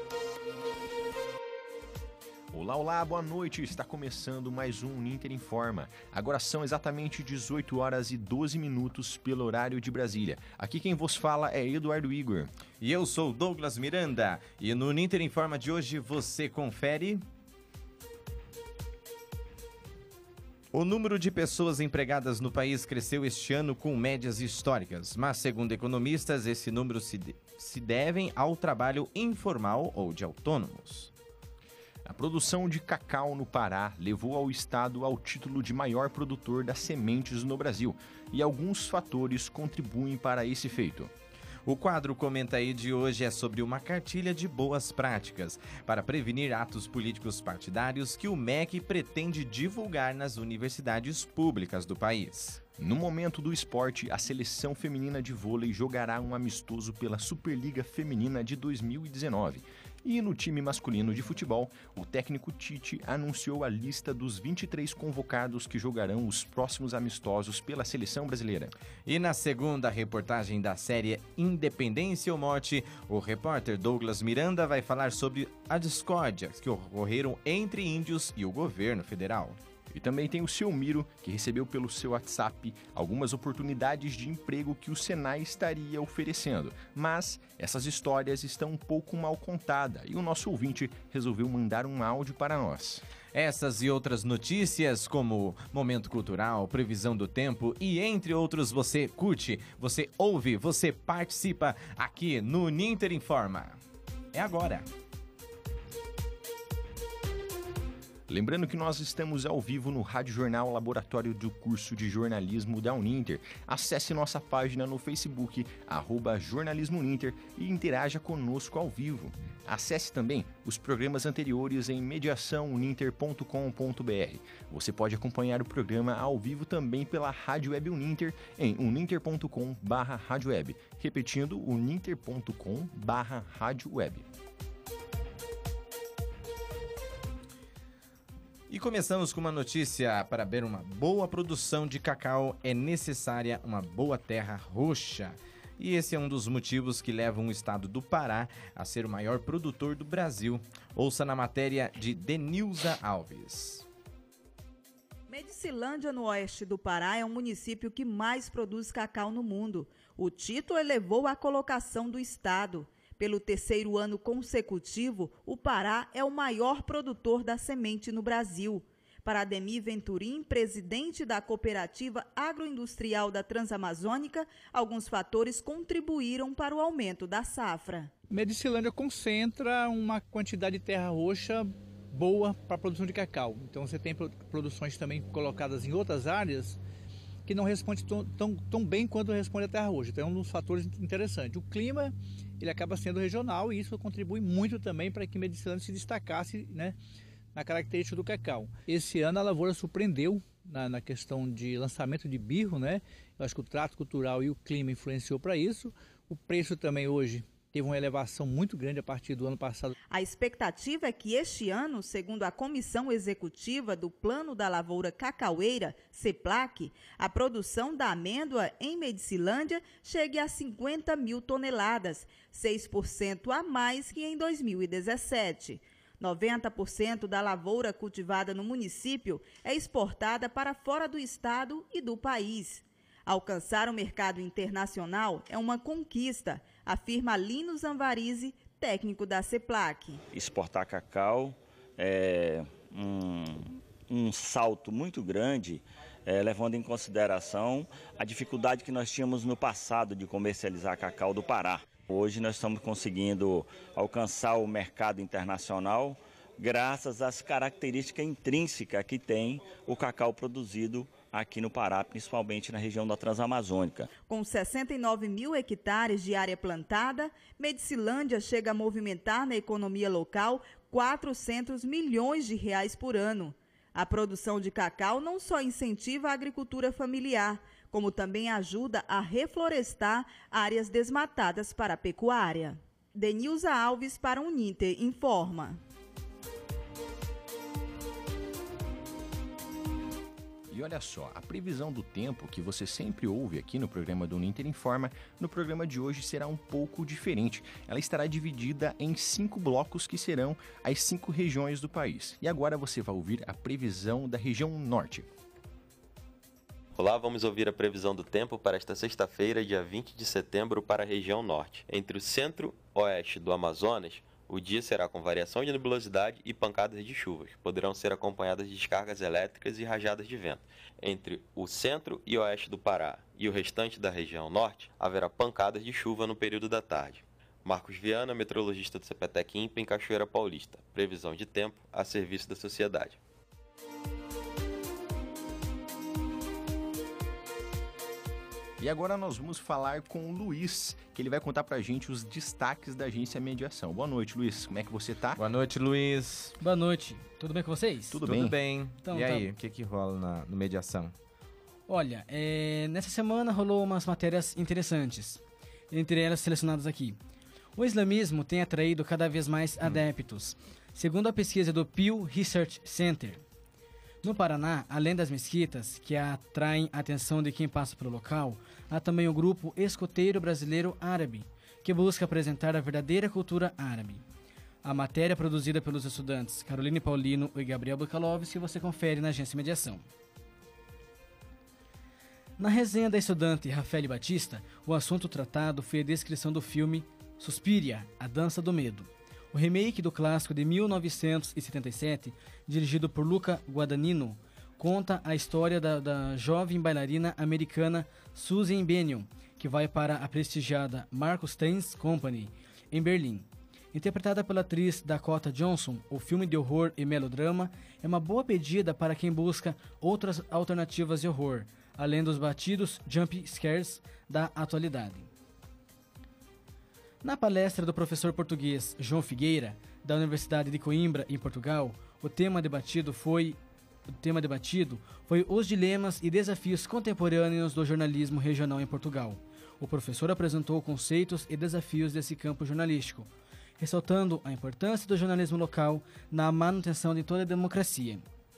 Olá, olá, boa noite. Está começando mais um Ninter Informa. Agora são exatamente 18 horas e 12 minutos pelo horário de Brasília. Aqui quem vos fala é Eduardo Igor. E eu sou Douglas Miranda. E no Ninter Informa de hoje você confere. O número de pessoas empregadas no país cresceu este ano com médias históricas, mas, segundo economistas, esse número se, de se devem ao trabalho informal ou de autônomos. A produção de cacau no Pará levou ao estado ao título de maior produtor das sementes no Brasil, e alguns fatores contribuem para esse feito. O quadro Comenta aí de hoje é sobre uma cartilha de boas práticas para prevenir atos políticos partidários que o MEC pretende divulgar nas universidades públicas do país. No momento do esporte, a seleção feminina de vôlei jogará um amistoso pela Superliga Feminina de 2019. E no time masculino de futebol, o técnico Tite anunciou a lista dos 23 convocados que jogarão os próximos amistosos pela seleção brasileira. E na segunda reportagem da série Independência ou Morte, o repórter Douglas Miranda vai falar sobre as discórdias que ocorreram entre índios e o governo federal. E também tem o seu Miro, que recebeu pelo seu WhatsApp algumas oportunidades de emprego que o Senai estaria oferecendo. Mas essas histórias estão um pouco mal contadas e o nosso ouvinte resolveu mandar um áudio para nós. Essas e outras notícias, como momento cultural, previsão do tempo e entre outros, você curte, você ouve, você participa aqui no Ninter Informa. É agora! Lembrando que nós estamos ao vivo no Rádio Jornal Laboratório do Curso de Jornalismo da Uninter. Acesse nossa página no Facebook, arroba Jornalismo Uninter, e interaja conosco ao vivo. Acesse também os programas anteriores em mediaçãouninter.com.br. Você pode acompanhar o programa ao vivo também pela Rádio Web Uninter em uninter.com/barra Repetindo, uninter.com/barra E começamos com uma notícia: para ver uma boa produção de cacau é necessária uma boa terra roxa. E esse é um dos motivos que levam o estado do Pará a ser o maior produtor do Brasil. Ouça na matéria de Denilza Alves. Medicilândia, no oeste do Pará, é o município que mais produz cacau no mundo. O título elevou a colocação do estado. Pelo terceiro ano consecutivo, o Pará é o maior produtor da semente no Brasil. Para Ademir Venturim, presidente da Cooperativa Agroindustrial da Transamazônica, alguns fatores contribuíram para o aumento da safra. Medicilândia concentra uma quantidade de terra roxa boa para a produção de cacau. Então você tem produções também colocadas em outras áreas que não respondem tão, tão, tão bem quanto responde a terra roxa. Então é um dos fatores interessantes. O clima ele acaba sendo regional e isso contribui muito também para que Medicilândia se destacasse né, na característica do cacau. Esse ano a lavoura surpreendeu na, na, questão de lançamento de birro, né? Eu acho que o trato cultural e o clima influenciou para isso. O preço também hoje teve uma elevação muito grande a partir do ano passado. A expectativa é que este ano, segundo a comissão executiva do Plano da Lavoura Cacaueira, CEPLAC, a produção da amêndoa em Medicilândia chegue a 50 mil toneladas, 6% a mais que em 2017. 90% da lavoura cultivada no município é exportada para fora do estado e do país. Alcançar o mercado internacional é uma conquista, afirma Lino Zanvarize, técnico da CEPLAC. Exportar cacau é um, um salto muito grande, é, levando em consideração a dificuldade que nós tínhamos no passado de comercializar cacau do Pará. Hoje nós estamos conseguindo alcançar o mercado internacional graças às características intrínsecas que tem o cacau produzido aqui no Pará, principalmente na região da Transamazônica. Com 69 mil hectares de área plantada, Medicilândia chega a movimentar na economia local 400 milhões de reais por ano. A produção de cacau não só incentiva a agricultura familiar, como também ajuda a reflorestar áreas desmatadas para a pecuária. Denilza Alves para o Uninter informa. E olha só, a previsão do tempo que você sempre ouve aqui no programa do Uninter Informa, no programa de hoje será um pouco diferente. Ela estará dividida em cinco blocos que serão as cinco regiões do país. E agora você vai ouvir a previsão da região norte. Olá, vamos ouvir a previsão do tempo para esta sexta-feira, dia 20 de setembro, para a região norte. Entre o centro-oeste do Amazonas, o dia será com variação de nebulosidade e pancadas de chuvas. Poderão ser acompanhadas de descargas elétricas e rajadas de vento. Entre o centro e oeste do Pará e o restante da região norte, haverá pancadas de chuva no período da tarde. Marcos Viana, meteorologista do CPTEC INPE em Cachoeira Paulista. Previsão de tempo a serviço da sociedade. E agora nós vamos falar com o Luiz, que ele vai contar pra gente os destaques da agência Mediação. Boa noite, Luiz. Como é que você tá? Boa noite, Luiz. Boa noite. Tudo bem com vocês? Tudo, Tudo bem? bem? Então, e tá. aí, o que que rola na, no mediação? Olha, é, nessa semana rolou umas matérias interessantes, entre elas selecionadas aqui. O islamismo tem atraído cada vez mais adeptos, segundo a pesquisa do Pew Research Center. No Paraná, além das mesquitas, que atraem a atenção de quem passa pelo local, há também o grupo Escoteiro Brasileiro Árabe, que busca apresentar a verdadeira cultura árabe. A matéria produzida pelos estudantes Caroline Paulino e Gabriel Bukalovski você confere na agência Mediação. Na resenha da estudante Rafael Batista, o assunto tratado foi a descrição do filme Suspiria, A Dança do Medo. O remake do clássico de 1977, dirigido por Luca Guadagnino, conta a história da, da jovem bailarina americana Susan Bennion, que vai para a prestigiada Marcus Dance Company, em Berlim. Interpretada pela atriz Dakota Johnson, o filme de horror e melodrama é uma boa pedida para quem busca outras alternativas de horror, além dos batidos jump scares da atualidade. Na palestra do professor português João Figueira, da Universidade de Coimbra, em Portugal, o tema debatido foi o tema debatido foi os dilemas e desafios contemporâneos do jornalismo regional em Portugal. O professor apresentou conceitos e desafios desse campo jornalístico, ressaltando a importância do jornalismo local na manutenção de toda a democracia.